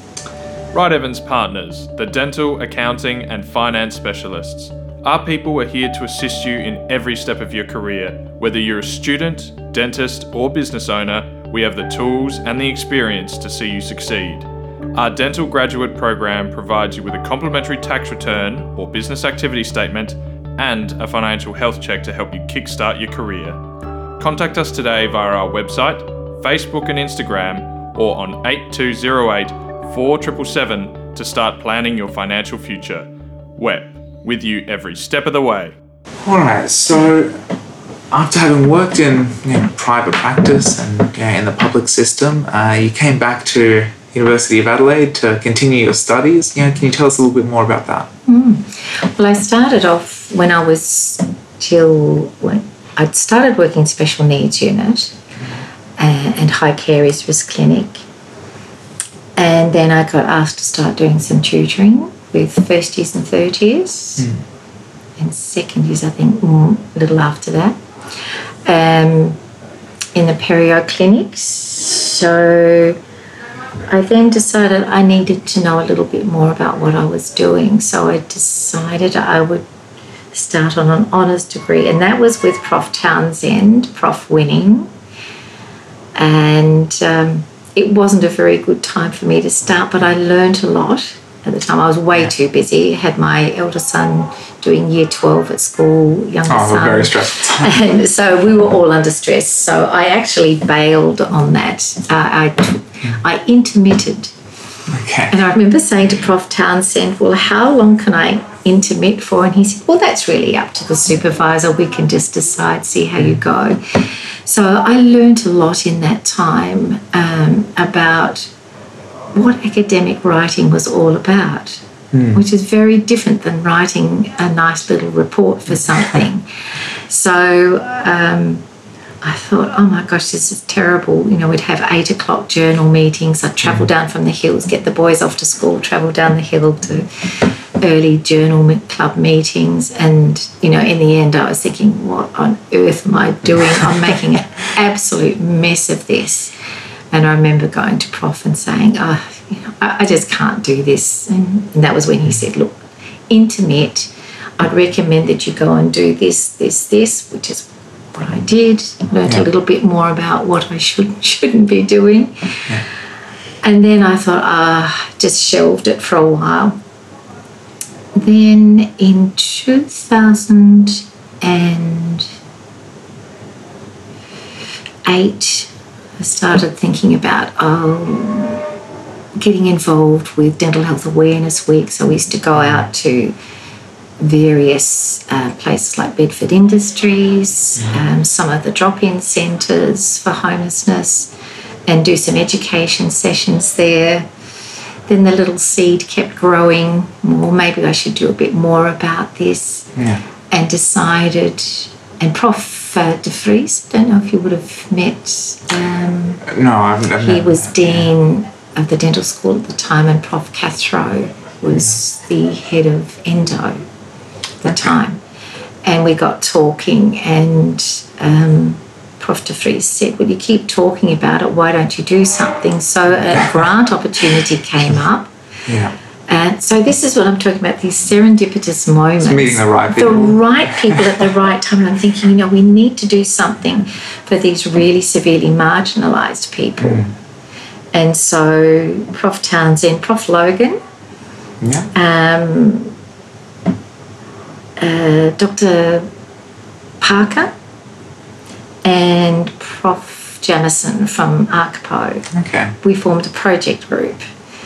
Wright Evans Partners, the dental, accounting, and finance specialists. Our people are here to assist you in every step of your career. Whether you're a student, dentist, or business owner, we have the tools and the experience to see you succeed. Our dental graduate program provides you with a complimentary tax return or business activity statement and a financial health check to help you kickstart your career. Contact us today via our website, Facebook and Instagram, or on 8208 4777 to start planning your financial future. WEP, with you every step of the way. All right, so after having worked in you know, private practice and you know, in the public system, uh, you came back to University of Adelaide to continue your studies. You know, can you tell us a little bit more about that? Well, I started off when I was still when I'd started working in special needs unit uh, and high caries risk clinic, and then I got asked to start doing some tutoring with first years and third years, and second years I think mm, a little after that, um, in the perio clinics. So. I then decided I needed to know a little bit more about what I was doing. So I decided I would start on an honours degree, and that was with Prof Townsend, Prof Winning. And um, it wasn't a very good time for me to start, but I learned a lot at the time. I was way too busy. I had my elder son doing year 12 at school, younger Oh, son. very stressful. And so we were all under stress. So I actually bailed on that. Uh, I, I intermitted. Okay. And I remember saying to Prof Townsend, Well, how long can I intermit for? And he said, Well, that's really up to the supervisor. We can just decide, see how you go. So I learned a lot in that time um, about what academic writing was all about, which is very different than writing a nice little report for something. so um, I thought, oh my gosh, this is terrible. You know, we'd have eight o'clock journal meetings. I'd travel down from the hills, get the boys off to school, travel down the hill to early journal club meetings. And, you know, in the end, I was thinking, what on earth am I doing? I'm making an absolute mess of this. And I remember going to Prof and saying, oh, you know, I, I just can't do this. And, and that was when he said, look, intermit. I'd recommend that you go and do this, this, this, which is what I did. Learned a little bit more about what I should shouldn't be doing. And then I thought, ah, just shelved it for a while. Then in 2008, I started thinking about, oh, getting involved with Dental Health Awareness Week. So we used to go out to various uh, places like Bedford Industries, um, some of the drop in centres for homelessness, and do some education sessions there. Then the little seed kept growing. Well, maybe I should do a bit more about this, Yeah. and decided. And Prof. Uh, De Vries, I don't know if you would have met. Um, No, I've, I've he was dean of the dental school at the time, and Prof. Cathro was the head of endo at the time. And we got talking, and um, Prof. De Vries said, Well, you keep talking about it, why don't you do something? So a grant opportunity came up. Yeah. And so this is what I'm talking about, these serendipitous moments. meeting the right people. The right people at the right time. And I'm thinking, you know, we need to do something for these really severely marginalised people. Hmm. And so Prof Townsend, Prof Logan, Yeah. um, uh, Dr Parker, and Prof Jamieson from ARCPOH Okay. we formed a project group